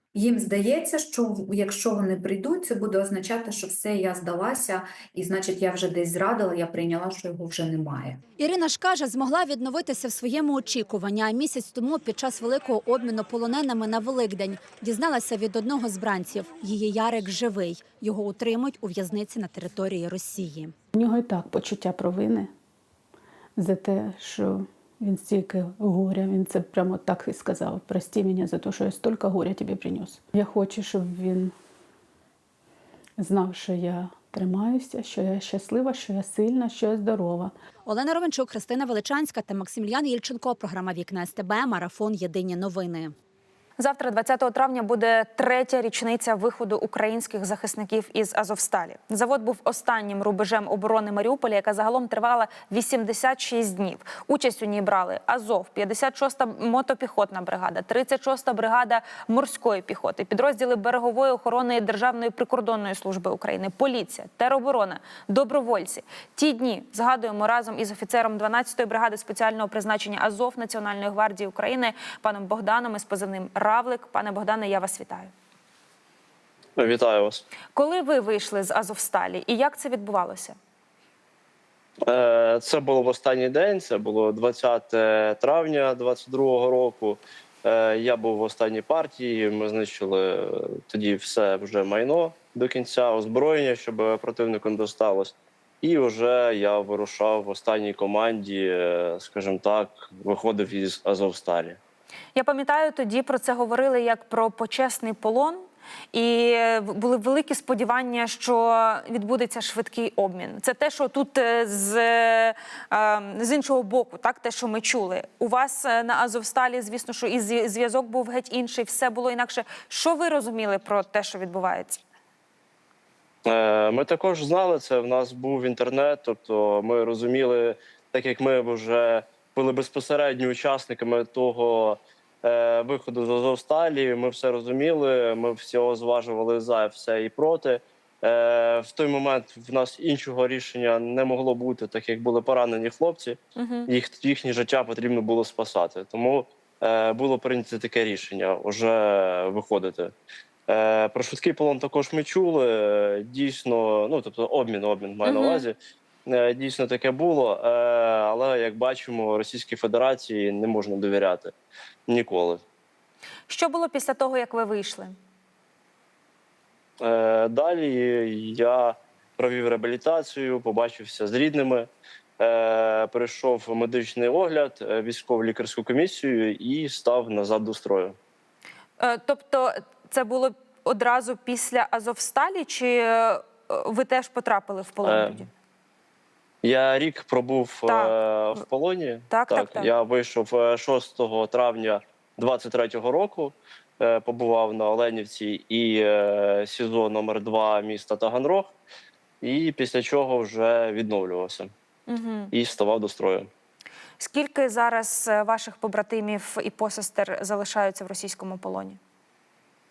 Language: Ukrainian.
Їм здається, що в- якщо вони прийдуть, це буде означати, що все, я здалася, і значить, я вже десь зрадила, я прийняла, що його вже немає. Ірина ж каже, змогла відновитися в своєму очікуванні. А місяць тому, під час великого обміну полоненими на Великдень, дізналася від одного з бранців. Її Ярик живий. Його утримують у в'язниці на території Росії. У нього і так почуття провини за те, що він стільки горя, він це прямо так і сказав. Прости мене за те, що я стільки горя тобі приніс. Я хочу, щоб він знав, що я тримаюся, що я щаслива, що я сильна, що я здорова. Олена Ровенчук, Христина Величанська та Максимільян Єльченко. Програма Вікна СТБ. Марафон Єдині новини. Завтра, 20 травня, буде третя річниця виходу українських захисників із Азовсталі. Завод був останнім рубежем оборони Маріуполя, яка загалом тривала 86 днів. Участь у ній брали Азов, 56-та мотопіхотна бригада, 36-та бригада морської піхоти, підрозділи берегової охорони Державної прикордонної служби України, поліція, тероборона, добровольці. Ті дні згадуємо разом із офіцером 12-ї бригади спеціального призначення Азов Національної гвардії України паном Богданом із позивним Равлик. Пане Богдане, я вас вітаю. Вітаю вас. Коли ви вийшли з Азовсталі і як це відбувалося? Е, Це було в останній день. Це було 20 травня 22-го року. Е, Я був в останній партії. Ми знищили е, тоді все вже майно до кінця, озброєння, щоб противнику не досталось. І вже я вирушав в останній команді, скажімо так, виходив із Азовсталі. Я пам'ятаю, тоді про це говорили як про почесний полон, і були великі сподівання, що відбудеться швидкий обмін. Це те, що тут е, з, е, е, з іншого боку, так те, що ми чули. У вас е, на Азовсталі, звісно, що і зв'язок був геть інший, все було інакше. Що ви розуміли про те, що відбувається? Ми також знали це. В нас був інтернет, тобто ми розуміли, так як ми вже були безпосередньо учасниками того е, виходу з Азовсталі. Ми все розуміли. Ми всього зважували за все і проти. Е, в той момент в нас іншого рішення не могло бути, так як були поранені хлопці. Угу. Їх їхнє життя потрібно було спасати. Тому е, було прийнято таке рішення вже виходити. Е, про швидкий полон також ми чули. Е, Дійсно, ну тобто обмін, обмін маю на увазі. Е, Дійсно таке було, е, але як бачимо, Російській Федерації не можна довіряти ніколи. Що було після того, як ви вийшли? Е, Далі я провів реабілітацію, побачився з рідними, пройшов медичний огляд, військово лікарську комісію і став назад до строю. Тобто, це було одразу після Азовсталі, чи ви теж потрапили в полон? Е? Я рік пробув Так. е, в полоні. Так, так, так. Я вийшов е, 6 травня 23-го року. е, Побував на Оленівці і е, СІЗО номер 2 міста Таганрог. І після чого вже відновлювався Угу. і ставав до строю. Скільки зараз е, ваших побратимів і посестер залишаються в російському полоні?